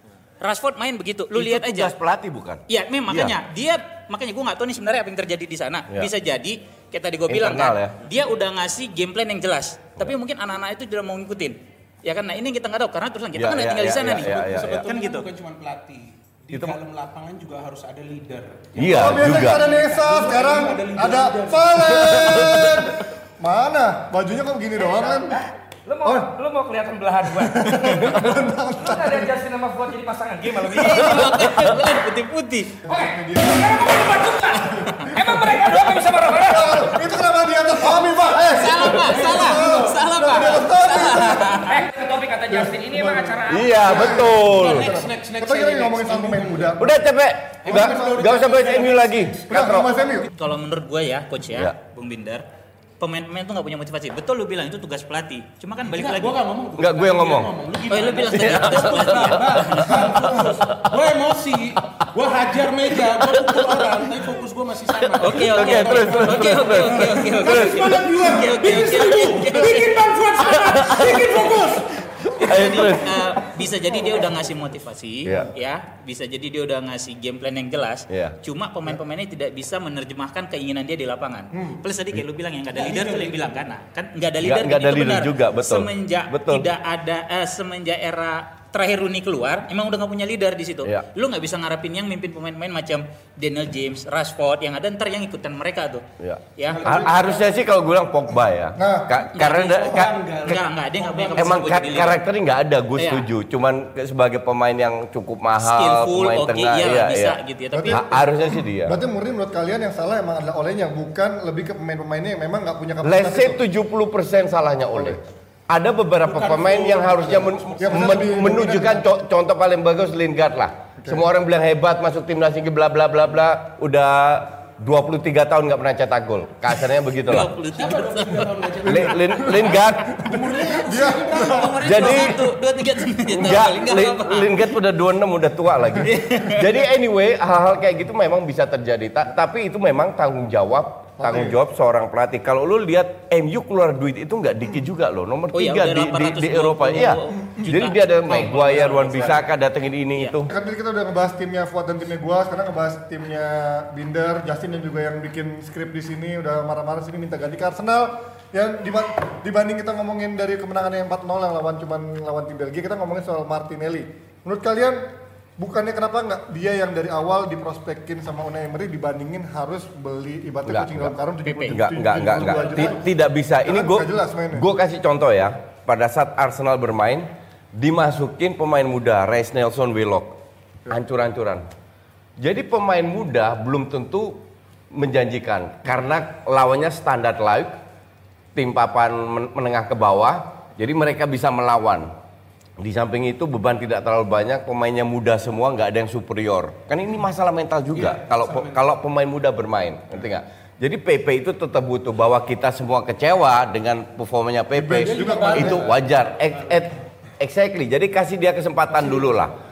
Rashford main begitu, lu Itu lihat aja. tugas pelatih bukan? Iya, memang makanya dia makanya gue nggak tahu nih sebenarnya apa yang terjadi di sana. Iya. Bisa jadi kayak tadi gue bilang kan, ya. dia udah ngasih game plan yang jelas. Tapi mungkin anak-anak itu tidak mau ngikutin. Ya kan, nah ini yang kita nggak tahu karena terus terang kita Iya, kan iya, tinggal di iya, sana iya, nih. iya, iya. Sebetulnya Kan gitu. bukan cuma pelatih. Di Itu- dalam lapangan juga harus ada leader. Iya Oh, biasanya juga. ada Nesa, sekarang Ada ada. Valen. Mana? Bajunya kok begini doang kan? Lu mau lu mau kelihatan belahan gua. Lu lihat Justin sama Fuad jadi pasangan game malam ini. Putih-putih. Oke. Sekarang mau? Emang mereka doang nggak bisa bareng-bareng? Itu kenapa di atas kami, Pak? Eh, Salah pak, salah, salah pak. Eh, ke topik kata Justin ini emang acara apa? Iya betul. Next, next, next. kita lagi ngomongin soal pemain muda. Udah capek. Gak, gak usah bahas MU lagi. Kalau menurut gue ya, coach Ya. ya, Bung Binder, pemain-pemain tuh nggak punya motivasi. Betul lu bilang itu tugas pelatih. Cuma kan balik Enggak, lagi. gua gak ngomong. Enggak, gue yang ngomong. Lu Oh, gimana? lu bilang tadi tugas pelatih gue emosi, gue hajar meja, gue pukul orang, tapi fokus gue masih sama. Oke oke Oke, terus, terus, Oke terus, oke oke oke oke. Kasih semangat gue, Oke, oke, bikin oke, seribu, oke, oke. bikin Bang Fuad semangat, bikin fokus. Jadi eh, bisa jadi dia udah ngasih motivasi, Iya. ya. Bisa jadi dia udah ngasih game plan yang jelas. Iya. Cuma pemain-pemainnya tidak bisa menerjemahkan keinginan dia di lapangan. Plus tadi kayak lu bilang yang nggak ada leader tuh yang bilang kan, nah, kan nggak ada leader. Nggak- kan ada leader benar. juga, betul. Semenjak Betul. tidak ada eh, semenjak era terakhir Rooney keluar, emang udah nggak punya leader di situ. Iya. Lu nggak bisa ngarepin yang mimpin pemain-pemain macam Daniel James, Rashford yang ada ntar yang ikutan mereka tuh. Iya. Ya. Ha- harusnya sih kalau gue bilang Pogba ya. Nah. Ka- karena da- ka- Enggak, enggak, dia nggak punya emang kapasitas buat ka- jadi leader. karakternya nggak ada, gue Iya. setuju. Cuman sebagai pemain yang cukup mahal, Skillful, pemain oke, tengah, iya, iya, bisa iya. gitu ya. Tapi Ha- harusnya sih dia. Berarti murni menurut kalian yang salah emang adalah olehnya, bukan lebih ke pemain-pemainnya yang memang nggak punya kapasitas Let's say itu. 70% salahnya Ole. Ada beberapa Bukan pemain yang harusnya men- Ya, men- menunjukkan co- contoh paling bagus Lingard lah. Semua orang bilang hebat masuk timnas ini bla bla bla bla. Udah 23 tahun nggak pernah cetak gol. Kasarnya begitu lah. 23 tahun. Lin- Lin- Lingard Jadi- dua tiga tiga Enggak, Lin- Lingard udah 26 udah tua lagi. Jadi anyway, hal-hal kayak gitu memang bisa terjadi. Ta- tapi itu memang tanggung jawab tanggung jawab seorang pelatih. Kalau lu lihat MU keluar duit itu nggak dikit juga loh. Nomor Oh iya, tiga udah di, di, di 820 Eropa. Iya. juta. Jadi dia ada Maguire, Wan Bisaka datengin ini Iya. itu. Kan tadi kita udah ngebahas timnya Fuad dan timnya gua, sekarang ngebahas timnya Binder, Justin yang juga yang bikin skrip di sini udah marah-marah sini minta ganti ke Arsenal. Yang diba- dibanding kita ngomongin dari kemenangan yang 4-0 yang lawan cuman lawan tim Belgia, kita ngomongin soal Martinelli. Menurut kalian bukannya kenapa nggak dia yang dari awal diprospekin sama Unai Emery dibandingin harus beli ibaratnya Enggak, kucing dalam karung PP. Enggak, enggak, enggak, enggak. Ti- Tidak bisa. Ini gue gue kasih contoh ya. Pada saat Arsenal bermain, dimasukin pemain muda, Reece Nelson Willock, hancur-hancuran. Jadi pemain muda belum tentu menjanjikan karena lawannya standar live, tim papan men- menengah ke bawah, jadi mereka bisa melawan. Di samping itu beban tidak terlalu banyak, pemainnya muda semua, nggak ada yang superior. Kan ini masalah mental juga. kalau pe- kalau pemain muda bermain, ngerti nggak? Jadi PP itu tetap butuh bahwa kita semua kecewa dengan performanya PP itu wajar. Ex- ex- Exactly. Jadi kasih dia kesempatan dulu lah.